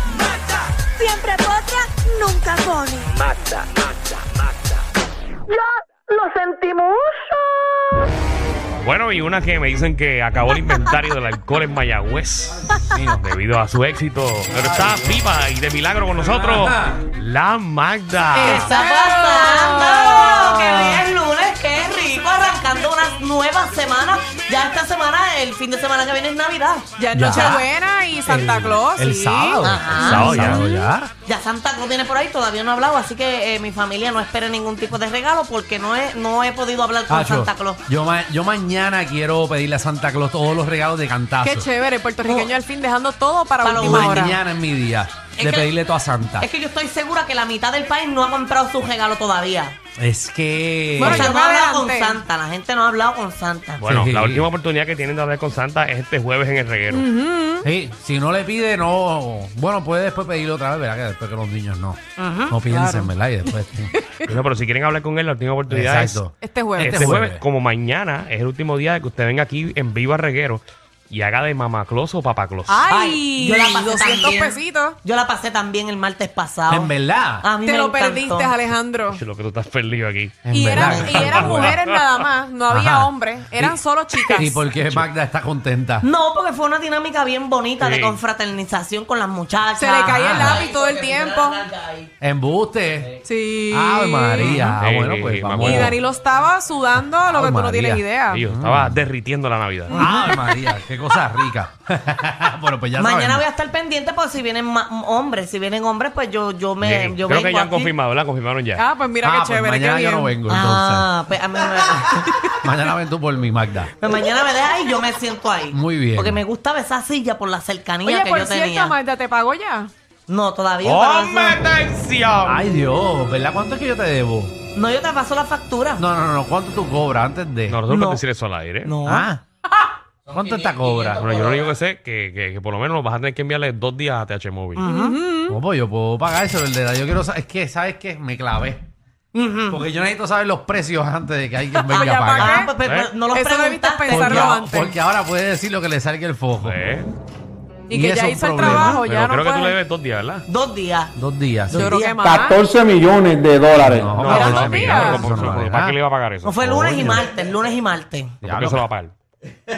Bunny. Mata, mata, mata. ¡Ya lo sentimos! Bueno, y una que me dicen que acabó el inventario del alcohol en Mayagüez debido a su éxito. Pero está viva y de milagro con nosotros, la Magda. está pasando? ¡Que hoy es lunes! ¡Qué rico! Arrancando una nueva semana. Ya esta semana, el fin de semana que viene es Navidad. Ya es Nochebuena y Santa Claus. El ¿Ah, sí. Ah, sábado. Ajá. El sábado ya. Ah, ya. Ya Santa Claus viene por ahí, todavía no he hablado, así que eh, mi familia no espere ningún tipo de regalo porque no he, no he podido hablar con Acho, Santa Claus. Ah, Yo, ma- yo mañana quiero pedirle a Santa Claus todos los regalos de cantazo. Qué chévere, el puertorriqueño al fin dejando todo para Para lo última hora. Mañana es mi día Es de que- pedirle todo a Santa. Es que yo estoy segura que la mitad del país no ha comprado su regalo todavía. Es que. o Bueno, sea, yo no ha hablado con adelanté. Santa, la gente no ha hablado con Santa. Bueno, Sí. la última oportunidad que tienen de hablar con Santa es este jueves en el reguero. Sí, si no le pide, no. Bueno, puede después pedirle otra vez, ¿verdad? Que después que los niños no. no piensen, ¿verdad? Y después. No, pero si quieren hablar con él, la última oportunidad Exacto. Este es jueves. este Este jueves. jueves. Como mañana es el último día de que usted venga aquí en vivo a reguero y haga de mamaclos o papaclos. Ah. Ay, yo la pasé 200 también. pesitos. Yo la pasé también el martes Ah, pasado. En verdad. A mí Te me lo encantó. perdiste, Alejandro. Lo que tú estás perdido aquí. En Y verdad, eran, y eran Santa Claus. mujeres nada más, no había Ajá. hombres, eran Y- solo chicas. ¿Y por qué Magda está contenta? No, porque fue una dinámica bien bonita Sí. de confraternización con las muchachas. Se le caía el Ajá. lápiz todo el tiempo. Embuste. Sí. Ave María. Ah, Sí, bueno, sí, pues sí, vamos. Y Danilo estaba sudando lo que tú no María. tienes Ah. idea. Y yo estaba derritiendo la Navidad. Ave Ah, María, qué cosa rica. bueno, pues ya Mañana voy saben. a estar pendiente porque si vienen ma- hombres, si vienen hombres, pues yo, yo me Bien. yo Creo vengo que ya han aquí. confirmado, ¿verdad? Confirmaron ya. Ah, pues mira Ah, qué pues chévere, qué mañana bien. yo no vengo, entonces. Ah, pues, a mí me- Mañana ven tú por mí, Magda. pues mañana me dejas y yo me siento ahí. Muy bien. Porque me gustaba esa silla por la cercanía Oye, que por yo cierto, tenía. Marta, ¿te pagó ya? No, todavía. pero ¡Hombre, atención! Ay, Dios, ¿verdad? ¿Cuánto es que yo te debo? eso- No, yo te paso la factura. No, no, no, no, ¿cuánto tú cobras antes de? No, nosotros no. No. decir eso al aire. No. Ah. ¿Cuánto te cobra? Bueno, yo lo único que sé es que, que, que por lo menos vas a tener que enviarle dos días a TH Móvil. No, pues yo puedo pagar eso, ¿verdad? Yo quiero saber, es que, ¿sabes qué? Me clavé. Porque yo necesito saber los precios antes de que alguien venga Ya a pagar. Ah, pues, pues, ¿Eh? pues, no los Eso debiste preguntaste. pensar. Porque, Pensarlo a- antes. porque ahora puede decir lo que le salga el fojo. ¿Eh? Y, Y que eso ya es hizo el problema. trabajo, Pero Pues ya creo no que tú le puede. debes dos días, ¿verdad? Dos días. Dos días. Yo sí. creo que más. 14 millones de dólares. No, No, Pero no, dos no, no, días. no, Eso no no, vale ¿Para qué nada. le iba a pagar eso? No fue lunes y Coño. martes, lunes y martes. ¿Por qué se lo va a pagar?